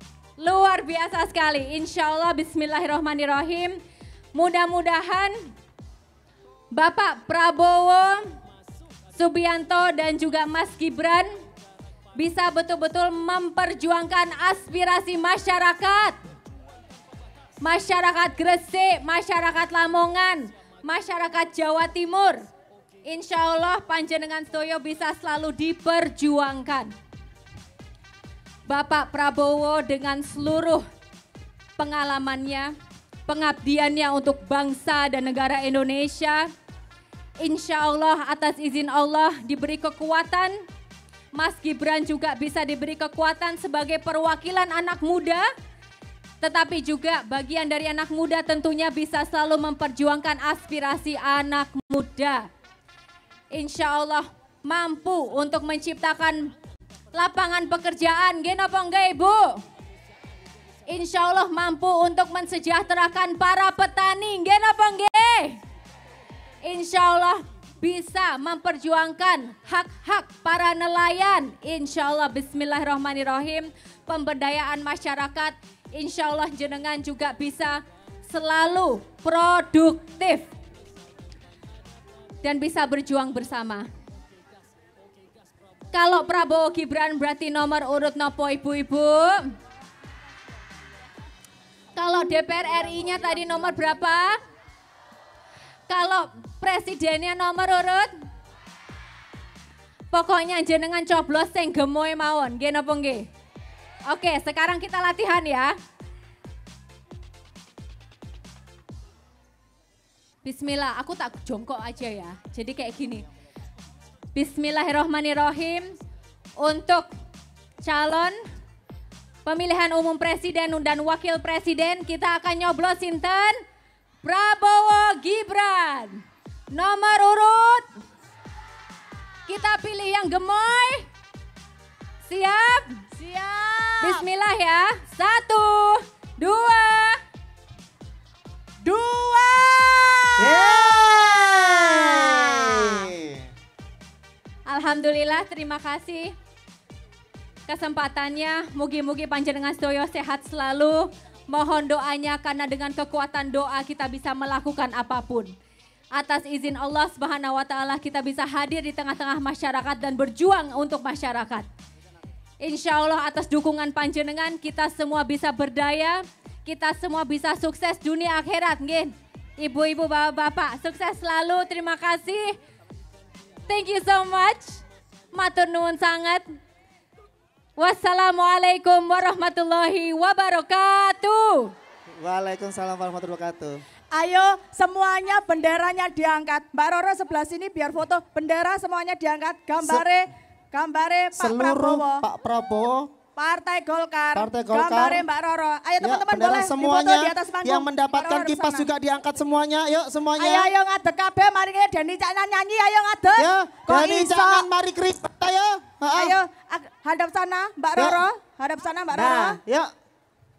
Luar biasa sekali. Insya Allah bismillahirrahmanirrahim. Mudah-mudahan Bapak Prabowo, Subianto dan juga Mas Gibran bisa betul-betul memperjuangkan aspirasi masyarakat. Masyarakat Gresik, masyarakat Lamongan, masyarakat Jawa Timur Insya Allah panjenengan Stoyo bisa selalu diperjuangkan. Bapak Prabowo dengan seluruh pengalamannya, pengabdiannya untuk bangsa dan negara Indonesia. Insya Allah atas izin Allah diberi kekuatan. Mas Gibran juga bisa diberi kekuatan sebagai perwakilan anak muda. Tetapi juga bagian dari anak muda tentunya bisa selalu memperjuangkan aspirasi anak muda insya Allah mampu untuk menciptakan lapangan pekerjaan. Gini apa enggak Ibu? Insya Allah mampu untuk mensejahterakan para petani. Gini apa? Insya Allah bisa memperjuangkan hak-hak para nelayan. Insya Allah bismillahirrahmanirrahim. Pemberdayaan masyarakat. Insya Allah jenengan juga bisa selalu produktif dan bisa berjuang bersama. Kalau Prabowo Gibran berarti nomor urut nopo ibu-ibu? Kalau DPR RI-nya tadi nomor berapa? Kalau presidennya nomor urut? Pokoknya jenengan coblos sing gemoy mawon, nggih napa? Oke, sekarang kita latihan ya. Bismillah, aku tak jongkok aja ya. Jadi kayak gini. Bismillahirrohmanirrohim. Untuk calon pemilihan umum presiden dan wakil presiden kita akan nyoblos Sinten Prabowo Gibran. Nomor urut kita pilih yang gemoy. Siap? Siap. Bismillah ya. Satu, dua, Dua. Yeay. Alhamdulillah, terima kasih kesempatannya. Mugi-mugi panjenengan sedoyo sehat selalu. Mohon doanya karena dengan kekuatan doa kita bisa melakukan apa pun. Atas izin Allah Subhanahu wa taala kita bisa hadir di tengah-tengah masyarakat dan berjuang untuk masyarakat. Insya Allah atas dukungan panjenengan kita semua bisa berdaya, kita semua bisa sukses dunia akhirat. Ibu-ibu, bapak-bapak, sukses selalu. Terima kasih. Thank you so much. Matur nuwun sangat. Wassalamualaikum warahmatullahi wabarakatuh. Waalaikumsalam warahmatullahi wabarakatuh. Ayo semuanya benderanya diangkat. Mbak Roro sebelah sini biar foto. Bendera semuanya diangkat. Gambare, gambare Pak Seluruh Prabowo. Pak Prabowo Partai Golkar. Partai Golkar. Gambare Mbak Roro. Ayo ya, teman-teman bendera boleh semuanya di atas panggung. yang mendapatkan Roro kipas sana. juga diangkat semuanya. Yuk semuanya. Ayo ayo ngadeg kabeh mari kita Deni Caknan nyanyi ayo ngadeg. Ya, Kok Dani jangan mari kripat ayo. Ha-ha. Ayo ag- hadap sana Mbak Ya. Roro. Hadap sana Mbak Roro. Nah, yuk.